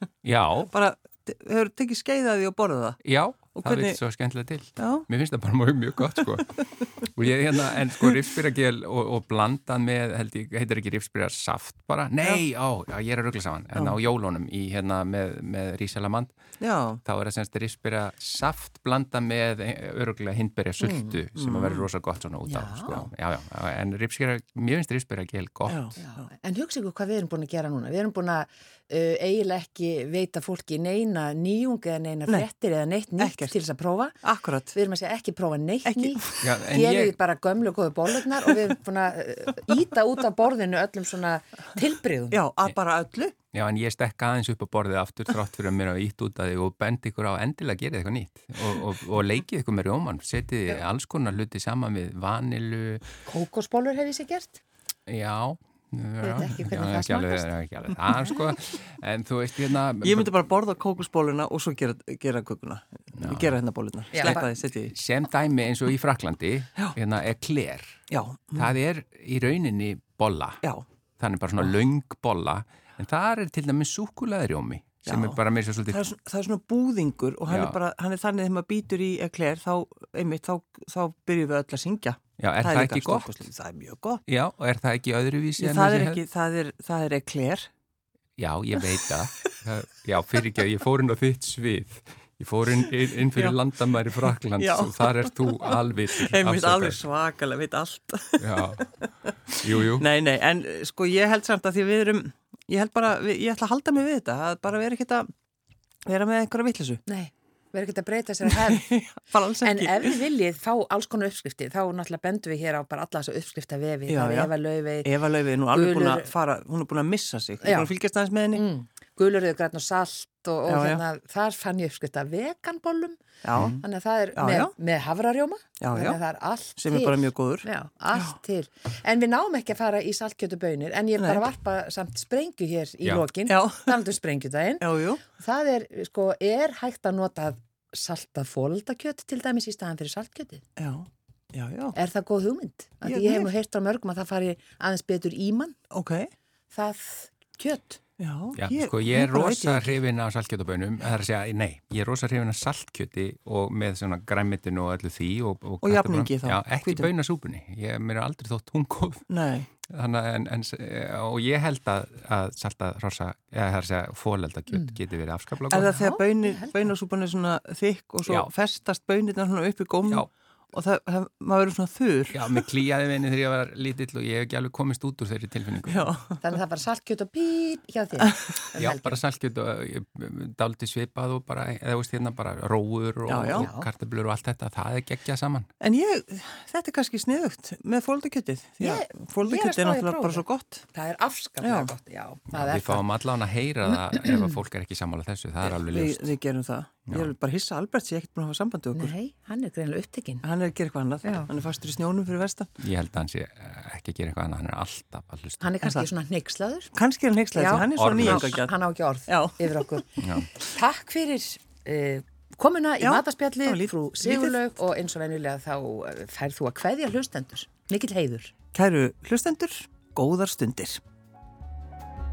já, Bara, hefur tekið skeiðaði og borðað það? já, það hvernig- vil svo skemmtilega til. Já, Mér finnst það bara mjög, mjög gott sko. og ég hérna, en sko rifsbyrjagel og, og blandað með, held ég, heitir ekki rifsbyrjarsaft bara, nei, á, já, ég er að ruggla saman, en á jólunum í hérna með, með rísalamand, já, þá er það semst rifsbyrjarsaft blandað með öruglega hindbyrja sultu sem að vera rosa gott svona út á, Já. sko, já, já, en rifsbyrja, mér finnst rifsbyrjagel já, gott, Já, en hugsa ykkur hvað við erum búin að gera núna. Við erum búin að uh, eiginlega ekki veita fólki neina nýjung eða neina Nei. frettir eða neitt nýtt Ekkert. til þess að prófa. akkurat. Við erum að segja ekki prófa neitt Ekki. nýtt. Já, en Gerið ég- ég... bara gömlu og góðu bólurnar og við erum búin að uh, íta út af borðinu öllum svona tilbriðum. Já, að bara öllu. já, en ég stekka aðeins upp á borðið aftur þrátt fyrir að mér að ítt út að þig og bendi ykkur á að endilega gerið eitthvað nýtt og, og, og leikið ykkur með rjóman, setið alls konar hluti saman við vanilu, Kókosbólur hef ég sér gert. Já, ég veit ekki hvernig það ekki alveg, smakkast. ekki alveg það sko, en þú veist hérna, Ég myndi bara borða kókusbóluna og svo gera, gera kökuna. Gera hérna bólunar. Já. Sleppa því, setja því. sem dæmi eins og í Fraklandi, hérna ekler, Já, Mm. það er í rauninni bolla, já, Ah. þannig bara svona löng bolla, en þar er til dæmi súkulaðurjómi sem Já. er bara með svo það svolítið, er, svona- það er svona búðingur og hann Já. er bara, hann er þannig þegar maður býtur í ekler, þá, einmitt, þá, þá byrjum við öll að syngja. Já, er það líka ekki gott? stórkostlegt. Það er mjög gott. já, og er það ekki öðruvísi? Ég, það, en þessi er hefð? ekki, það, er, það er ekler. Já, ég veit það. Það- Já, fyrir ekki að ég fór inn á þitt svið. Ég fór inn, inn, inn fyrir Já. landamæri Fraklands Já. og þar ert þú alvitur. Einmitt alveg afsakaður. svakalega, veit allt. Já, jú, jú. Nei, nei, en eh, sko ég held samt að því við erum, ég held bara, við- ég ætla að halda mig við þetta, að bara vera ekkert að vera með einhverja vittlisu. Nei, við erum ekki að breyta sér að hefð. Bara alls En ekki. ef þið viljið fá alls konar uppskrifti, þá náttúrulega bendum við hér á bara alla þessa uppskrifta vefi. Já, það er já. Eva Laufey, Eva Laufey er nú alveg búin að Gulur- fara, hún er búin að missa sig, hún Já. er búin að fylgjast aðeins með henni. mm, gulurðu, græn og salt og, og Já, já. hérna, þar fann ég uppskrift að veganbólum Já, þannig að það er Já, með, já. með hafrarjóma Já, þannig já. að það er allt sem til er bara mjög góður. Já, allt til, en við náum ekki að fara í saltkjötu bönir, en ég er Nei. bara að varpa samt sprengju hér í Já. lokin Já. talandu sprengjudaginn, Já, jú. það er sko, er hægt að nota saltað fóldakjöt til dæmis í staðan fyrir saltkjöti, Já, já, já. er það góð hugmynd? Af Ég því ég vil. hef nú heyrt á mörgum að það fari aðeins betur í mann, Ok, það kjöt já. Já, sko, ég er bara veit rosa ég ekki. hrifin af saltkjötabönum, það er að segja, nei, ég er rosa hrifin af saltkjöti og með svona græmitinu og öllu því. Og, og, Og jafningi þá, Já, ekki hvítum. bönasúpunni, ég, mér er aldrei þótt hún góð, Nei, þannig að, en, en, s- og ég held að, að salta rosa, eða það er að segja, fóleldakjöt geti verið afskaplega Mm. er góð. það þegar ég bönir, held það. bönasúpan er svona þykk og svo Já. festast bönirna svona upp í gómnum Já. og það, það, maður verður svona þurr. Já, mér klíjaði minni þegar ég var lítill og ég hef ekki alveg komist út úr þeirri tilfinningu. Já. þannig að það var saltkjöt og píp hjá þér um Já, helgina. bara saltkjöt og daldi svipað og bara, eða þú veist hérna, bara róur og, Já, já. og kartablur og allt þetta, það er geggjað saman. En ég, þetta er kannski sniðugt með fóldakjötið. því Ég- að ég er að Fóldakjötið spá í er náttúrulega bara prófa. svo gott. Það er afskaplega Já. gott, já. Það er Við það. fáum allan að heyra það ef að fólk er ekki sammála þessu, það er alveg Við, ljóst. við gerum það. Ég er bara að hissa að Albert sem ég ekkert búin að hafa sambandi okkur. Nei, hann er greinlega upptekinn. Hann er að gera eitthvað annað. Já. Hann er fastur í snjónum fyrir vestan. Ég held að hann sé eh, ekki að gera eitthvað annað, hann er alltaf að hlusta. Hann er kannski það? svona hneikslaður. Kannski er hann heikslaði Já. því hann er svo Orðlaus. nýjöngagjart. Hann á ekki orð Já. yfir okkur. Já. Takk fyrir uh, komuna í Já, mataspjalli, það var lít- frú Sigurlaug og eins og venjulega þá eh, færð þú að kveðja hlustendur. Mikill heiður. Kæru hlustendur, góðar stundir.